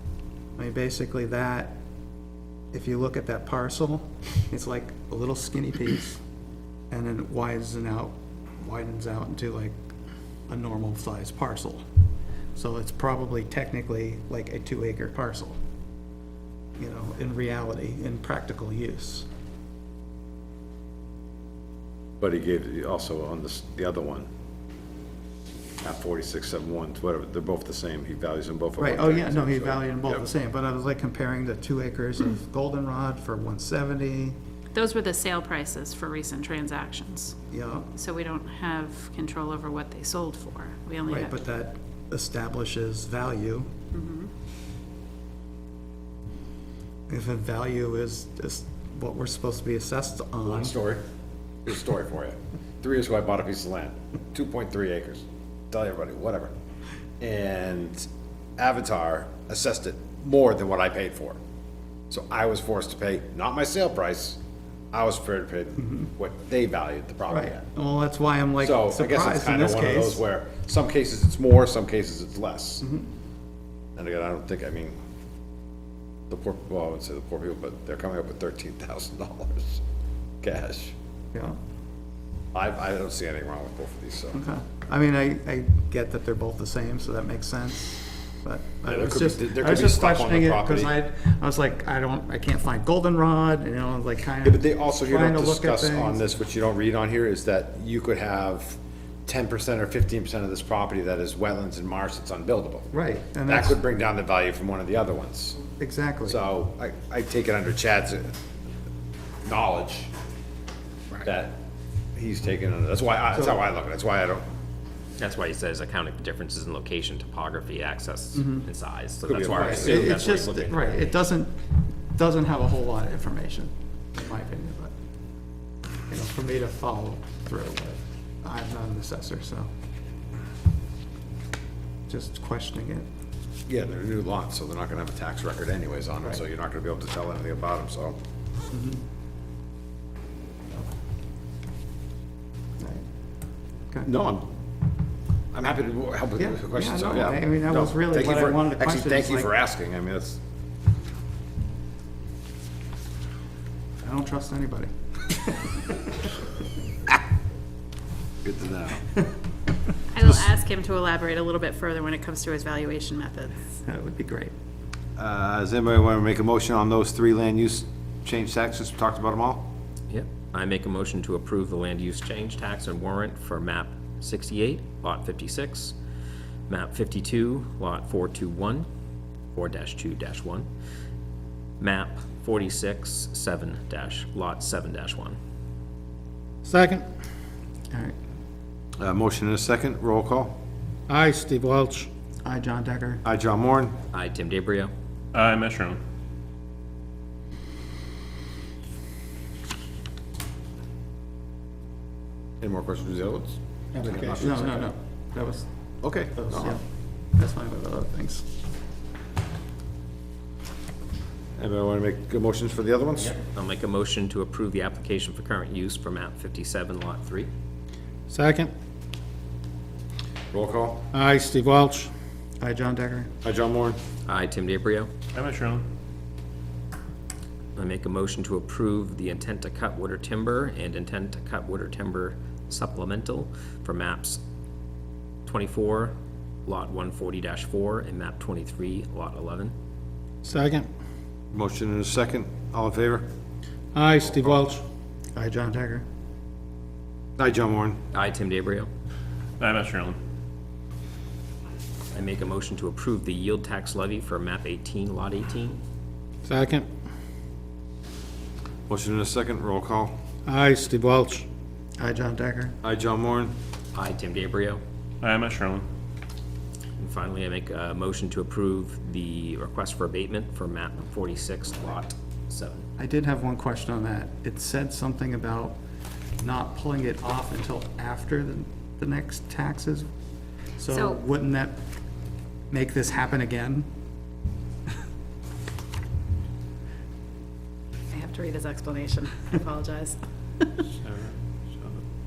I mean, basically that, if you look at that parcel, it's like a little skinny piece, and then it widens and out, widens out into like a normal sized parcel. So it's probably technically like a two acre parcel, you know, in reality, in practical use. But he gave the- also on this, the other one, at forty-six, seven, one, whatever, they're both the same, he values them both. at Right, oh yeah, no, he 137, so- valued them both the Yep. same, but I was like comparing the two acres of goldenrod for one seventy, Those were the sale prices for recent transactions, you know, so we don't have control over what they sold for. We only right, have, but that establishes value. Mm-hmm. If a value is, is what we're supposed to be assessed on, Long story, here's a story for you. Three years ago, I bought a piece of land, two point three acres, tell everybody, whatever. And Avatar assessed it more than what I paid for. it. So I was forced to pay, not my sale price, I was prepared to pay what they valued the property Mm-hmm. right, at. well, that's why I'm like So I guess it's surprised in kind of this one of those case. Mm-hmm. where some cases it's more, some cases it's less. And again, I don't think, I mean, the poor, well, I wouldn't say the poor people, but they're coming up with thirteen thousand dollars cash. Yeah, I, I don't see anything wrong with both of these, so. okay, I mean, I, I get that they're both the same, so that makes sense, but I Yeah, there was could be- just, there could I was be just stuff on questioning the it, cause property. I, I was like, I don't, I can't find goldenrod, you know, like kinda. Yeah, but they also, you trying don't to look at discuss on things. this, which you don't read on here, is that you could have ten percent or fifteen percent of this property that is wetlands and marsh that's unbuildable. Right, and That that's, could bring down the value from one of the other ones. exactly. So I, I take it under Chad's uh, knowledge that he's taken, under- that's why, I- that's how I look at it, that's why I don't, That's why he says accounting for differences in location, topography, access, and size, so Mm-hmm. Could be that's a why I price. assume It- that's It's what he's just, looking right, it doesn't, doesn't have a whole lot of information, in my opinion, but, you know, for me to follow through, but I'm not an assessor, so. Just questioning it. yeah, they're new lots, so they're not gonna have a tax record anyways on them, so you're not gonna be able to tell anything about them, so. Right. Okay. No, I'm, I'm happy to help with Yeah, the questions, yeah, so, no, yeah. I mean, that No, was really thank you what I for- wanted to question, Actually, thank it's you like- for asking, I mean, it's, I don't trust anybody. good to know. I will ask him to elaborate a little bit further when it comes to his valuation methods. That would be great. Uh, does anybody wanna make a motion on those three land use change taxes, we talked about them all? at. Yep. I make a motion to approve the land use change tax and warrant for map sixty-eight, lot fifty-six, map fifty-two, lot four-two-one, four dash two dash one, map forty-six, seven dash, lot seven dash one. Second. All right. Uh, motion and a second, roll call. Aye, Steve Welch. I, John Decker, Aye, John Moore. I, Tim DeBrio. Aye, Mashroom. Any more questions, the other ones? no, no, no, that was, Okay. that was, no. yeah, that's fine with other things. Anybody want to make motions for the other ones? I'll make a motion to approve the application for current use for map fifty-seven, lot three. Second. Roll call. Aye, Steve Welch. I, John Decker, Hi, John Moore. I, Tim DeBrio. Aye, Mashroom. I make a motion to approve the intent to cut wood or timber and intent to cut wood or timber supplemental for maps twenty-four, lot one forty four, and map twenty-three, lot eleven. Second. Motion and a second. All in favor? Aye, Steve Welch. I, John Decker, Hi, John Moore. I, Tim DeBrio. Aye, Mashroom. I make a motion to approve the yield tax levy for map eighteen, lot eighteen. Second. Motion and a second. Roll call. Aye, Steve Welch. I, John Decker, Hi, John Moore. I, Tim DeBrio. Aye, Mashroom. And finally, I make a motion to approve the request for abatement for map forty-six, lot seven. I did have one question on that. It said something about not pulling it off until after the, the next taxes. So So- wouldn't that make this happen again? I have to read his explanation. I apologize. Sarah, so, Sharon,